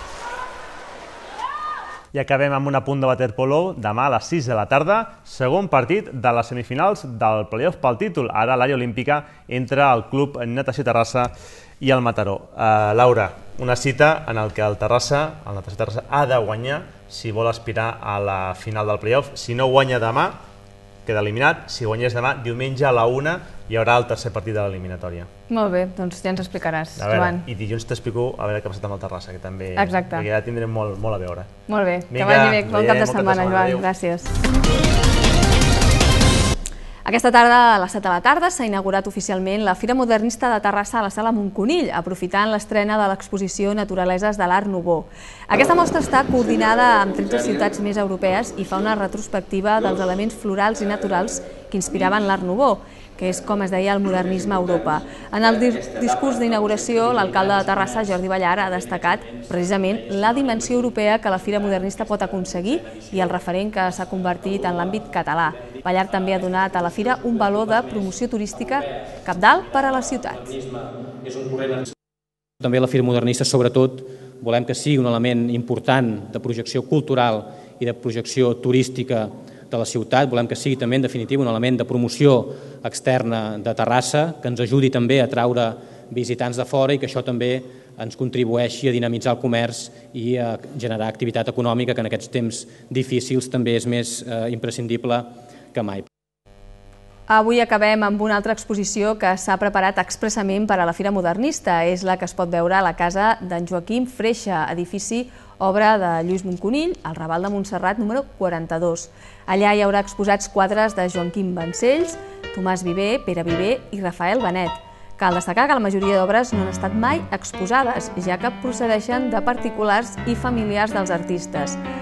I acabem amb un apunt de waterpolo demà a les 6 de la tarda, segon partit de les semifinals del playoff pel títol, ara a l'àrea olímpica, entre el club Natació Terrassa i el Mataró. Uh, Laura, una cita en el que el Terrassa, el Natació Terrassa, ha de guanyar si vol aspirar a la final del playoff. Si no guanya demà, queda eliminat. Si guanyés demà, diumenge a la una hi haurà el tercer partit de l'eliminatòria. Molt bé, doncs ja ens explicaràs, a veure, Joan. I dilluns t'explico a veure què ha passat amb el Terrassa, que també... Exacte. Perquè ja tindrem molt, molt a veure. Molt bé, Vinga, que vagi bé. Bon cap de setmana, Joan. Adéu. Gràcies. Aquesta tarda, a les 7 de la tarda, s'ha inaugurat oficialment la Fira Modernista de Terrassa a la Sala Montconill, aprofitant l'estrena de l'exposició Naturaleses de l'Art Nouveau. Aquesta mostra està coordinada amb 13 ciutats més europees i fa una retrospectiva dels elements florals i naturals que inspiraven l'Art Nouveau que és com es deia el modernisme a Europa. En el discurs d'inauguració, l'alcalde de Terrassa, Jordi Ballar, ha destacat precisament la dimensió europea que la Fira Modernista pot aconseguir i el referent que s'ha convertit en l'àmbit català. Ballar també ha donat a la Fira un valor de promoció turística capdalt per a la ciutat. També la Fira Modernista, sobretot, volem que sigui un element important de projecció cultural i de projecció turística de la ciutat. Volem que sigui també, en definitiva, un element de promoció externa de Terrassa, que ens ajudi també a traure visitants de fora i que això també ens contribueixi a dinamitzar el comerç i a generar activitat econòmica, que en aquests temps difícils també és més eh, imprescindible que mai. Avui acabem amb una altra exposició que s'ha preparat expressament per a la Fira Modernista. És la que es pot veure a la casa d'en Joaquim Freixa, edifici obra de Lluís Monconill, al Raval de Montserrat número 42. Allà hi haurà exposats quadres de Joaquim Vancells, Tomàs Viver, Pere Viver i Rafael Benet. Cal destacar que la majoria d'obres no han estat mai exposades, ja que procedeixen de particulars i familiars dels artistes.